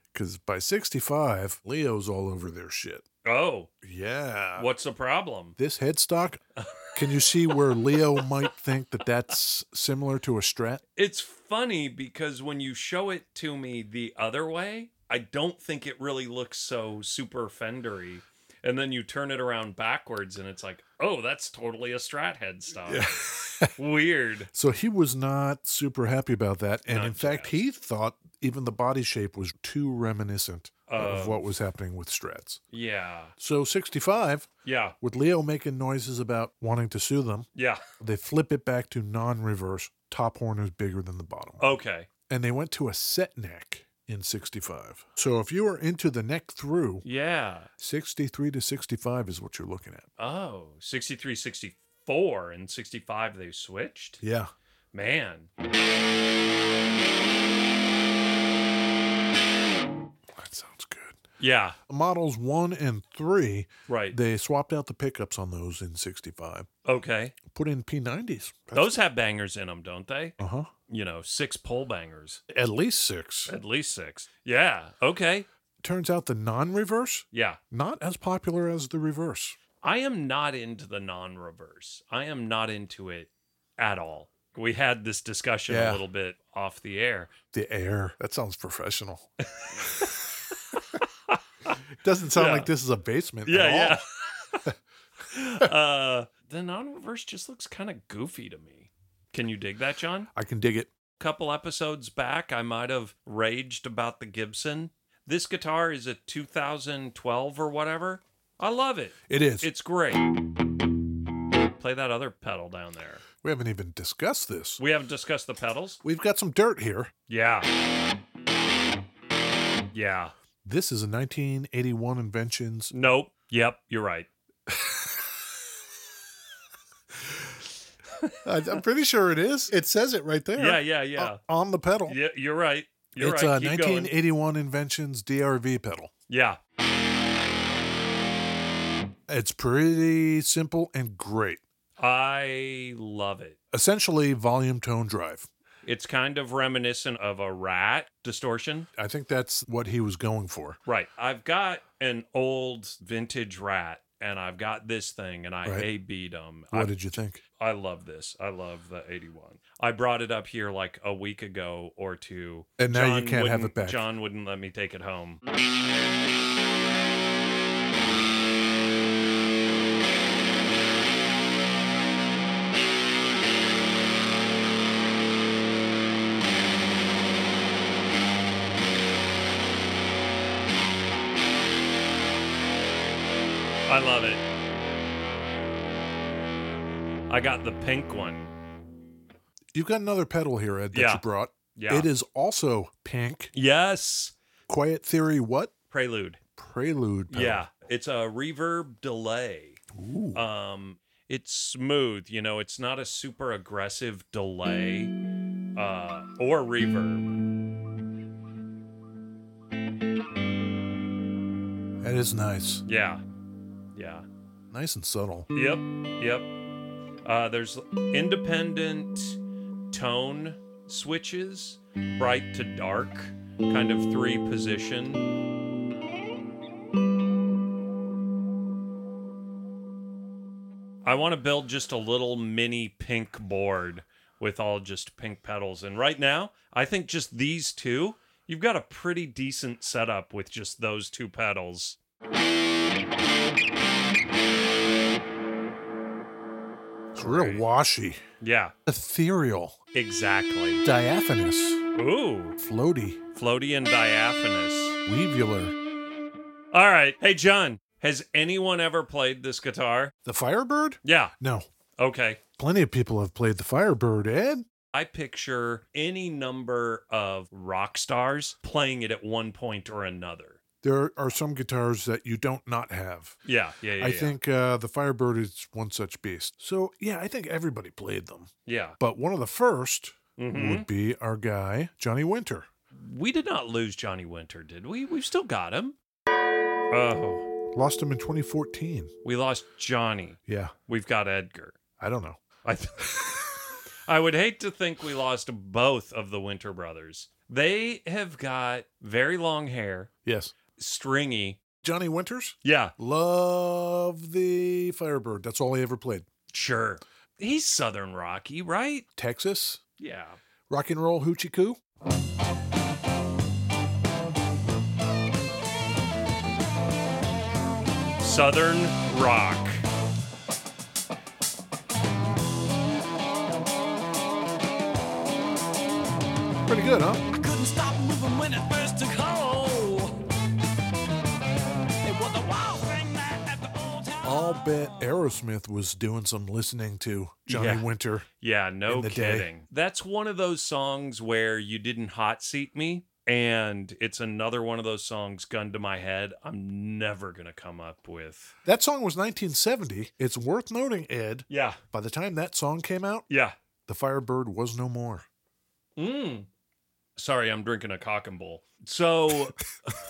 Because by 65, Leo's all over their shit. Oh, Yeah. what's the problem? This headstock, can you see where Leo might think that that's similar to a Strat? It's funny because when you show it to me the other way, I don't think it really looks so super fendery. And then you turn it around backwards and it's like, oh, that's totally a strat head stuff. Weird. So he was not super happy about that. And Not in fact, jazzed. he thought even the body shape was too reminiscent of Of- what was happening with Strats. Um, Yeah. So 65, Yeah. with Leo making noises about wanting to sue them, Yeah. they flip it back to non reverse. Top horn is bigger than the bottom. Okay. And they went to a set neck in 65. So if you are into the neck through, Yeah. 63 to 65 is what you're looking at. Oh, 63, 64, and 65 they switched? Yeah. Man. That sounds good. Yeah. Models one and three, Right. they swapped out the pickups on those in 65, Okay. put in P90s. Those have bangers in them, don't they? Uh huh. You know, six pole bangers, At least six. at least six. Yeah. Okay. Turns out the non reverse, Yeah. not as popular as the reverse. I am not into the non reverse. I am not into it at all. We had this discussion Yeah. a little bit off the air. The air. That sounds professional. Doesn't sound Yeah. like this is a basement. at all. Yeah. Yeah. uh, the non reverse just looks kind of goofy to me. Can you dig that, John? I can dig it. couple episodes back, I might have raged about the Gibson. This guitar is a 2012 or whatever. I love it. It is. It's great. Play that other pedal down there. we haven't even discussed this. We haven't discussed the pedals. We've got some dirt here. Yeah. Yeah. This is a 1981 inventions. Nope. Yep. You're right. I- I'm pretty sure it is. It says it right there. Yeah. Yeah. Yeah. o- on the pedal. yeah. You're right. You're it's uh, right. a Keep going. 1981 inventions DRV pedal. Yeah. It's pretty simple and great. I love it. Essentially, volume tone drive. It's kind of reminiscent of a rat distortion. I think that's what he was going for. Right. I've got an old vintage rat and I've got this thing and I Right. A beat them. What I, did you think? I love this. I love the 81. I brought it up here like a week ago or two. And now you can't have wouldn't- it back. John wouldn't let me take it home. I love it. I got the pink one. You've got another pedal here, Ed, that Yeah. you brought. Yeah. It is also pink. yes. Quiet Theory, what? Prelude. Prelude pedal. Yeah, it's a reverb delay. Ooh. Um, it's smooth. You know, it's not a super aggressive delay uh, or reverb. that is nice. Yeah, yeah. Nice and subtle. Yep, yep. Uh, there's independent tone switches, bright to dark, kind of three position. I want to build just a little mini pink board with all just pink pedals. And right now, I think just these two, you've got a pretty decent setup with just those two pedals. It's real washy, Yeah, ethereal, exactly. diaphanous, Ooh. floaty, floaty and diaphanous. weavular. All right. Hey, John, has anyone ever played this guitar? The Firebird? Yeah. No. Okay. Plenty of people have played the Firebird, Ed. I picture any number of rock stars playing it at one point or another. There are some guitars that you don't not have. Yeah. Yeah. Yeah. I yeah. think uh, the Firebird is one such beast. So, yeah, I think everybody played them. Yeah. But one of the 1st Mhm. would be our guy, Johnny Winter. We did not lose Johnny Winter, did we? We've still got him. Oh, Lost him in 2014. we lost Johnny. Yeah, We've got Edgar. I don't know. I, th- I would hate to think we lost both of the Winter brothers. They have got very long hair, Yes. stringy. Johnny Winters, Yeah, love the Firebird. That's all he ever played. sure. He's Southern Rocky, right? Texas, Yeah. rock and roll hoochie coo. Southern Rock. pretty good, huh? I couldn't stop moving when it first took hold. It was the wild thing that at the old town. I'll bet Aerosmith was doing some listening to Johnny Yeah. Winter. Yeah, no in the day. kidding. That's one of those songs where you didn't hot seat me, and it's another one of those songs gunned to my head. I'm never gonna come up with. That song was 1970. It's worth noting, Ed, Yeah, by the time that song came out, yeah. the Firebird was no more. Mm. Sorry, I'm drinking a cock and bull. So,